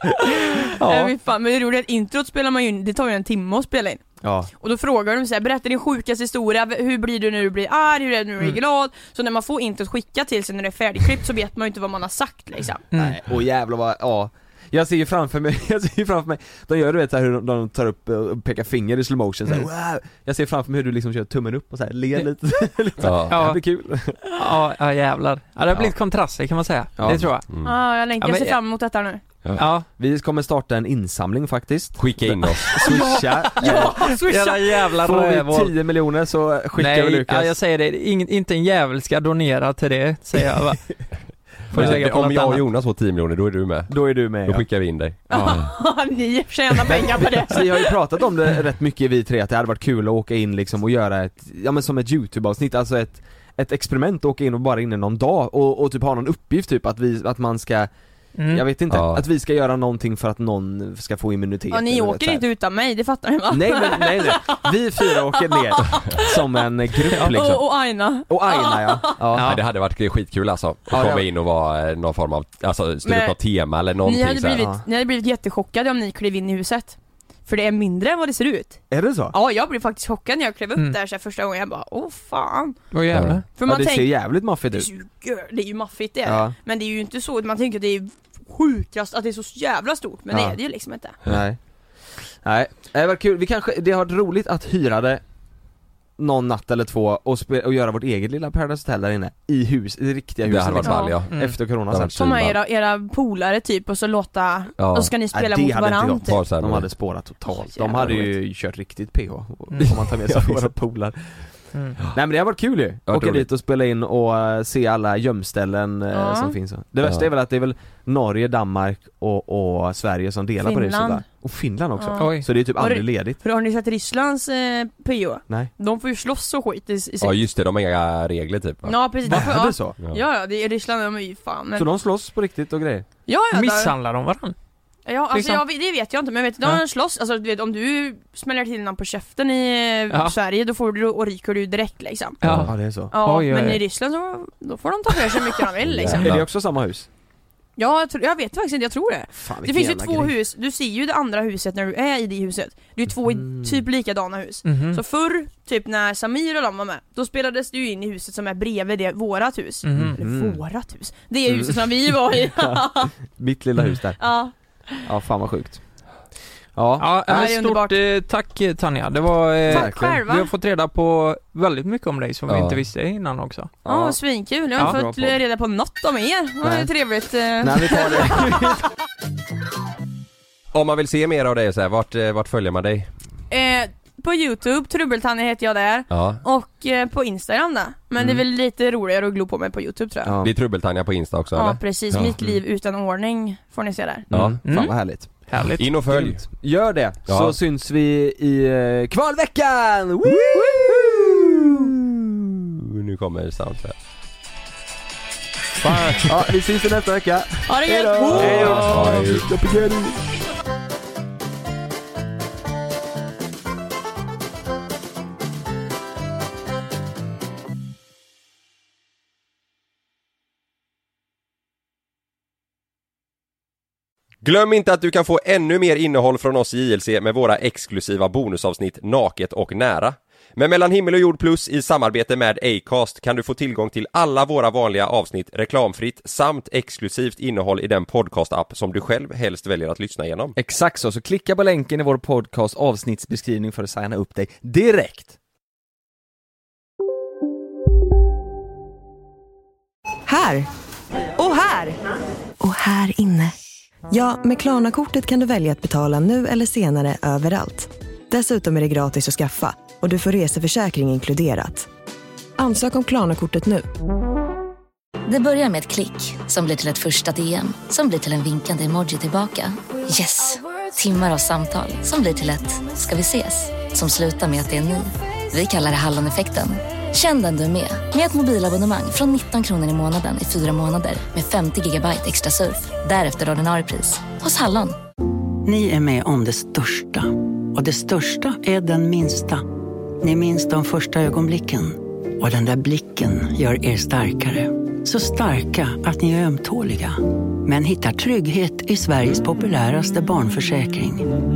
Ja. Eh, men fan, men det roliga är att introt spelar man ju in, det tar ju en timme att spela in. Ja. Och då frågar de så här, berätta din sjukaste historia, hur blir du när du blir arg, hur är du när du Mm. blir glad? Så när man får introt skickat till sig när det är färdigklippt så vet man ju inte vad man har sagt liksom. Mm. Nej, och jävlar vad, ja jag ser ju framför mig, jag ser ju framför mig, de gör du vet så här hur de, de tar upp eh, och pekar finger i slow motion så här, Mm. wow. Jag ser framför mig hur du liksom kör tummen upp och så här ler lite, lite så här. Ja. Det här blir kul Ja, ja jävlar. Ja, det har blivit kontraster kan man säga. Ja. Det tror jag. Mm. Ja, ah, jag längtar, Ja, jag men- ser fram emot detta nu. Ja. Vi kommer starta en insamling faktiskt Skicka in oss. Swisha, Ja, swisha! Jävla jävla får vi rövhål. 10 miljoner så skickar vi Nej, Lukas ja, jag säger det. Ingen, inte en jävel ska donera till det, säger jag va. Får Men du lägga på om något jag och annat. Jonas får 10 miljoner, då är du med. Då är du med Då ja. skickar vi in dig. Ni tjänar pengar på det. Vi har ju pratat om det rätt mycket vi tre, att det hade varit kul att åka in liksom och göra ett, ja men som ett YouTube-avsnitt, alltså ett ett experiment, åka in och bara in i någon dag och, och typ ha någon uppgift typ att vi, att man ska, Mm. jag vet inte, Ja. att vi ska göra någonting för att någon ska få immunitet Ja, ni eller åker så här. inte utan mig, det fattar ni va? Nej men nej, nej. vi fyra åker ner som en grupp Och, liksom och Aina. Och Aina ja, ja. Nej, det hade varit skitkul alltså, att det komma hade- in och vara eh, någon form av, alltså styra Men- upp något tema eller Ni någonting hade, så här. blivit, Ja. ni hade blivit jättechockade om ni klev in i huset. För det är mindre än vad det ser ut. Är det så? Ja, jag blev faktiskt chockad när jag klev upp Mm. där så här, första gången. Jag bara, åh fan. Åh, jävlar. Ja För man det ser tänker, jävligt maffigt det är, ut ju, gör- det är ju maffigt det är Ja. det. Men det är ju inte så, man tänker att det är sjukast, att det är så jävla stort. Men Ja. Typ det är det ju liksom inte. Nej Nej, det var kul, vi kanske, det har varit roligt att hyra det någon natt eller två och, spe, och göra vårt eget lilla Paradise Hotel där inne i hus, i riktiga Det huset hade varit liksom. ball ja. Mm. Efter corona Det hade sen varit Ta med svinball. era, era polare typ och så låta, Ja. och så ska ni spela Nej, mot det hade inte varandra. gått. typ. Bara så här, De hade spårat totalt, de Jävlar Mm. hade ju kört riktigt PH om man tar med sig våra polar Mm. Nej men det har varit kul ju, Ja, åka roligt. dit och spela in och eh, se alla gömställen eh, Ja. som finns Det värsta Ja. är väl att det är väl Norge, Danmark och, och Sverige som delar på det Finland. huset va? Och Finland också, Ja. Oj. så det är typ Har du- aldrig ledigt För har ni sett Rysslands eh, PO? Nej De får ju slåss och skit i, i Ja just det, de har inga regler typ va? Ja precis, de får- Är ja. det så? Ja ja, det är Ryssland, de är ju fan men... Så de slåss på riktigt och grejer? Ja, ja, där- Misshandlar de varandra? Ja, alltså Liksom. jag, det vet jag inte men jag vet de Ja. slåss, alltså du vet om du smäller till någon på käften i Ja. ja. Sverige då får du, och ryker du direkt liksom Ja, det är så Ja, men i Ryssland så, då får de ta för sig hur mycket de vill liksom Är det också samma hus? Ja, jag, tror, jag vet faktiskt inte, jag tror det Det vilken finns ju jävla två grej. hus, du ser ju det andra huset när du är i det huset Det är ju två i- Mm. typ likadana hus Mm. Mhm. Så förr, typ när Samir och de var med Då spelades det ju in i huset som är bredvid det, vårat hus Mhm. Eller Mm. vårat hus, det är huset som vi var i Ja. Mitt lilla hus där Ja, Ja, fan vad sjukt Ja, Ja, Ja, men det är stort eh, tack eh, Tanja. Det var... eh, Tack själva. Vi har fått reda på väldigt mycket om dig som vi Ja. inte visste innan också. Ja, vad svinkul. Jag har Ja. fått reda på något om er. Det var ju Nej. trevligt. eh. vi tar Om man vill se mer av dig så här, vart, eh, vart följer man dig? eh, på Youtube, Trubbeltanne heter jag där. Ja. Och eh, på Instagram då. Men det är väl lite roligare att glo på mig på Youtube tror jag. Det är Trubbeltanja på Insta också Ja, eller? precis. Mitt liv utan ordning får ni se där. Ja, fan vad härligt Härligt In och följ! Gör det, Ja. så syns vi i eh, kvalveckan! Woo! Nu kommer soundtrack Ja, vi syns i nästa vecka Ha det gött! Hejdå! Hej. Glöm inte att du kan få ännu mer innehåll från oss i JLC med våra exklusiva bonusavsnitt Naket och nära. Med Mellan himmel och jord plus i samarbete med Acast kan du få tillgång till alla våra vanliga avsnitt reklamfritt samt exklusivt innehåll i den podcastapp som du själv helst väljer att lyssna igenom. Exakt så, så klicka på länken i vår podcast avsnittsbeskrivning för att signa upp dig direkt Här! Och här! Och här inne. Ja, med Klarna-kortet kan du välja att betala nu eller senare överallt. Dessutom är det gratis att skaffa och du får reseförsäkring inkluderat. Ansök om Klarna-kortet nu. Det börjar med ett klick som blir till ett första DM som blir till en vinkande emoji tillbaka. Yes! Timmar av samtal som blir till ett “ska vi ses?” som slutar med att det är ni. Vi kallar det Halloneffekten. Känn den du är med, med ett mobilabonnemang från 19 kronor i månaden i fyra månader med 50 gigabyte extra surf. Därefter ordinarie pris, hos Hallon. Ni är med om det största. Och det största är den minsta. Ni minns de första ögonblicken. Och den där blicken gör er starkare. Så starka att ni är ömtåliga. Men hittar trygghet i Sveriges populäraste barnförsäkring.